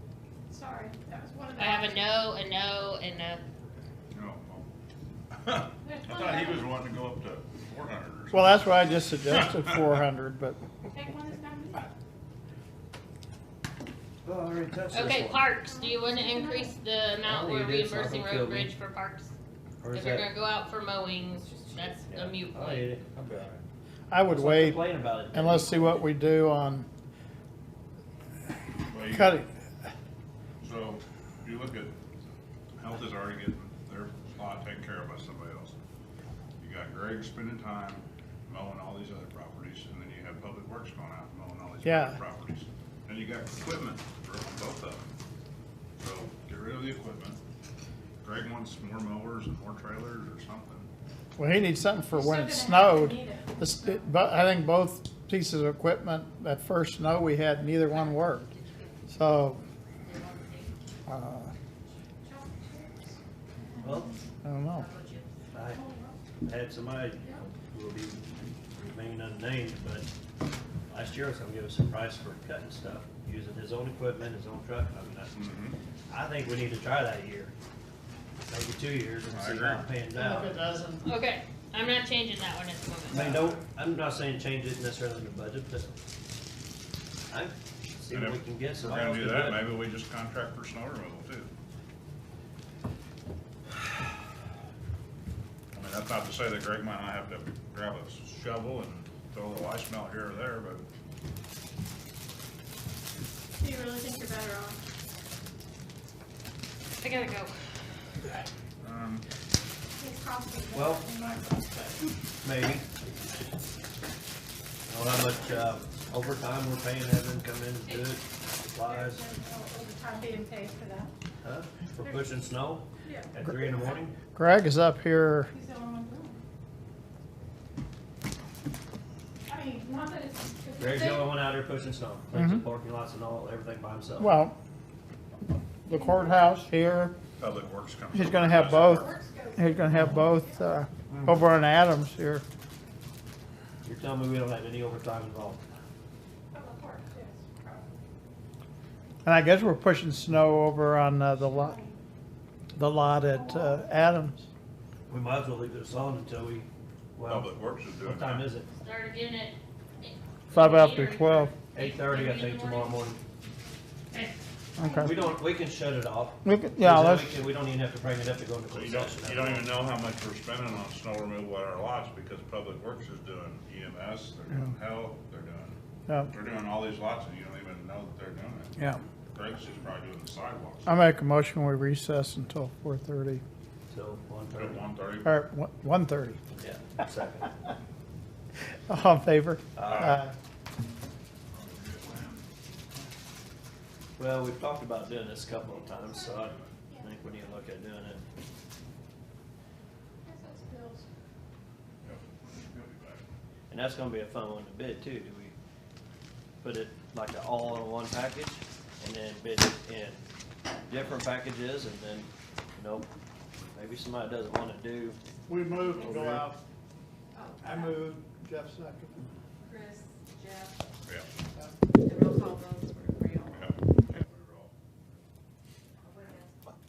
Sorry, that was one of the. I have a options. no, a no, and a, No. Oh, well. I thought he was wanting to go up to four hundred or something. Well, that's why I just suggested four hundred, but Take one that's not in there. Well, Oh, I already touched this okay, one. parks, do you wanna increase the amount Oh, we're you did, so I reimbursing don't feel road me. bridge for parks? Or If is you're that? gonna go out for mowing, that's Yeah. a mute I'll eat point. it. I'll be all right. I would Stop wait Complaining about it. and let's see what we do on Well, you- cutting. So, you look at, health is already getting their lot taken care of by somebody else. You got Greg spending time mowing all these other properties, and then you have Public Works going out and mowing all these Yeah. other properties. And you got equipment for both of them. So, get rid of the equipment. Greg wants more mowers and more trailers or something. Well, he needs something for You're when it still gonna have to snowed. need it. This- But I think both pieces of equipment, that first snow we had, neither one worked. So, uh, Well, I don't know. I had somebody who will be remain unnamed, but last year I was gonna give us a price for cutting stuff, using his own equipment, his own truck. I mean, that's, I think we need to try that a year, maybe two years and I see agree. how it pans out. doesn't. Okay, I'm not changing that one at the moment. I mean, don't, I'm not saying change it necessarily in the budget, but I see And what if we can get. We're so gonna long do as we that, do it. maybe we just contract for snow removal too. I mean, that's not to say that Greg might not have to grab a shovel and throw a little ice melt here or there, but Do you really think you're better off? I gotta go. um, It's costing. more Well- than mine was, but Maybe. Know how much uh, overtime we're paying, having come in to do it, There's supplies, no overtime being paid for that. huh, for pushing snow Yeah. at three in the morning? Greg is up here. He's the only one doing it. I mean, not that it's. it's a Greg's the thing. only one out here pushing snow, cleans the parking lots and all, everything by himself. Mm-hmm. Well, the courthouse here, public works comes. he's up gonna with have us. both, Works go- he's gonna have both, uh, over on Adams here. You're telling me we don't have any overtime involved? Public works, yes, probably. And I guess we're pushing snow over on uh, the lot, the lot at uh, Adams. We might as well leave this on until we, well, Public Works is doing what time that. is it? Start again at. Five after eight or- 12. Eight thirty, I in the think, tomorrow morning. Okay. We Okay. don't, we can shut it off. We could- Yeah, Because then let's, we can- We don't even have to bring it up to go into So closed You don't, you session. don't even know how much we're spending on snow removal at our lots because public works is doing EMS, they're doing health, they're doing, yeah, they're doing all these lots and you don't even know that they're doing it. yeah. Uh, Greg's is probably doing the sidewalks. I make a motion, we recess until 4:30, So, one At thirty, one thirty, or one- 1:30. yeah, second. All in favor? Aye. Well, we've talked about doing this a couple of times, so I think we need to look at doing it. Guess that's bills. And that's gonna be a fun one to bid too. Do we put it like an all-in-one package and then bid it in different packages and then, you know, maybe somebody doesn't wanna do, We move to go out. I move, Jeff second. Chris, Jeff, yeah, the roll call votes were real. yeah.